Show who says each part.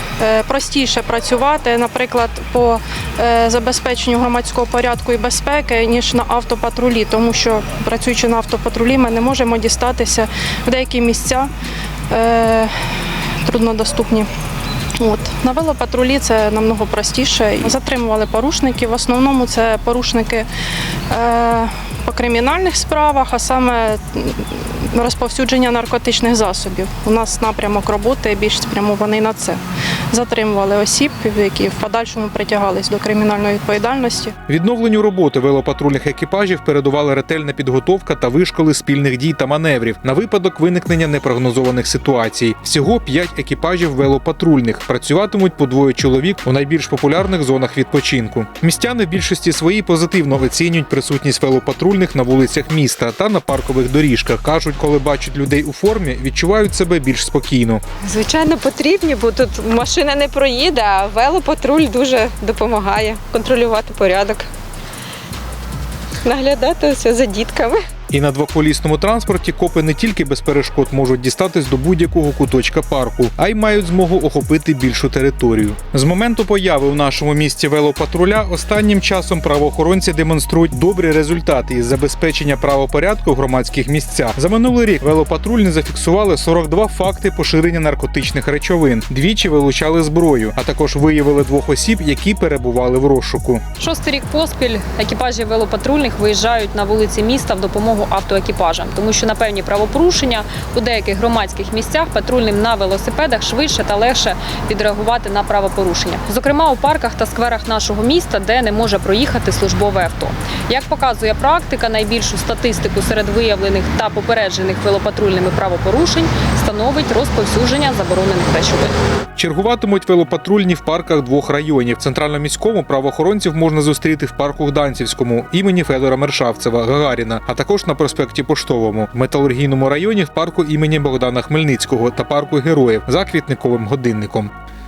Speaker 1: простіше працювати, наприклад, по е, забезпеченню громадського порядку і безпеки, ніж на автопатрулі, тому що працюючи на автопатрулі, ми не можемо дістатися в деякі місця е, труднодоступні. От. На велопатрулі це намного простіше. Затримували порушників. В основному це порушники е, по кримінальних справах, а саме розповсюдження наркотичних засобів. У нас напрямок роботи більш спрямований на це. Затримували осіб, які в подальшому притягались до кримінальної відповідальності.
Speaker 2: Відновленню роботи велопатрульних екіпажів передувала ретельна підготовка та вишколи спільних дій та маневрів на випадок виникнення непрогнозованих ситуацій. Всього п'ять екіпажів велопатрульних працюватимуть по двоє чоловік у найбільш популярних зонах відпочинку. Містяни в більшості своїй позитивно оцінюють присутність велопатрульних на вулицях міста та на паркових доріжках. кажуть, коли бачать людей у формі, відчувають себе більш спокійно.
Speaker 3: Звичайно, потрібні, бо тут машина не проїде, а велопатруль дуже допомагає контролювати порядок, наглядати все за дітками.
Speaker 2: І на двоколісному транспорті копи не тільки без перешкод можуть дістатись до будь-якого куточка парку, а й мають змогу охопити більшу територію. З моменту появи у нашому місті велопатруля останнім часом правоохоронці демонструють добрі результати із забезпечення правопорядку в громадських місцях. За минулий рік велопатрульні зафіксували 42 факти поширення наркотичних речовин. Двічі вилучали зброю, а також виявили двох осіб, які перебували в розшуку.
Speaker 4: Шостий рік поспіль екіпажі велопатрульних виїжджають на вулиці міста в допомогу автоекіпажам, тому що на певні правопорушення у деяких громадських місцях патрульним на велосипедах швидше та легше відреагувати на правопорушення, зокрема у парках та скверах нашого міста, де не може проїхати службове авто. Як показує практика, найбільшу статистику серед виявлених та попереджених велопатрульними правопорушень становить розповсюдження заборонених речовин.
Speaker 2: Чергуватимуть велопатрульні в парках двох районів. Центрально-міському правоохоронців можна зустріти в парку Гданцівському імені Федора Мершавцева Гагаріна, а також на проспекті Поштовому, в металургійному районі в парку імені Богдана Хмельницького та парку Героїв за квітниковим годинником.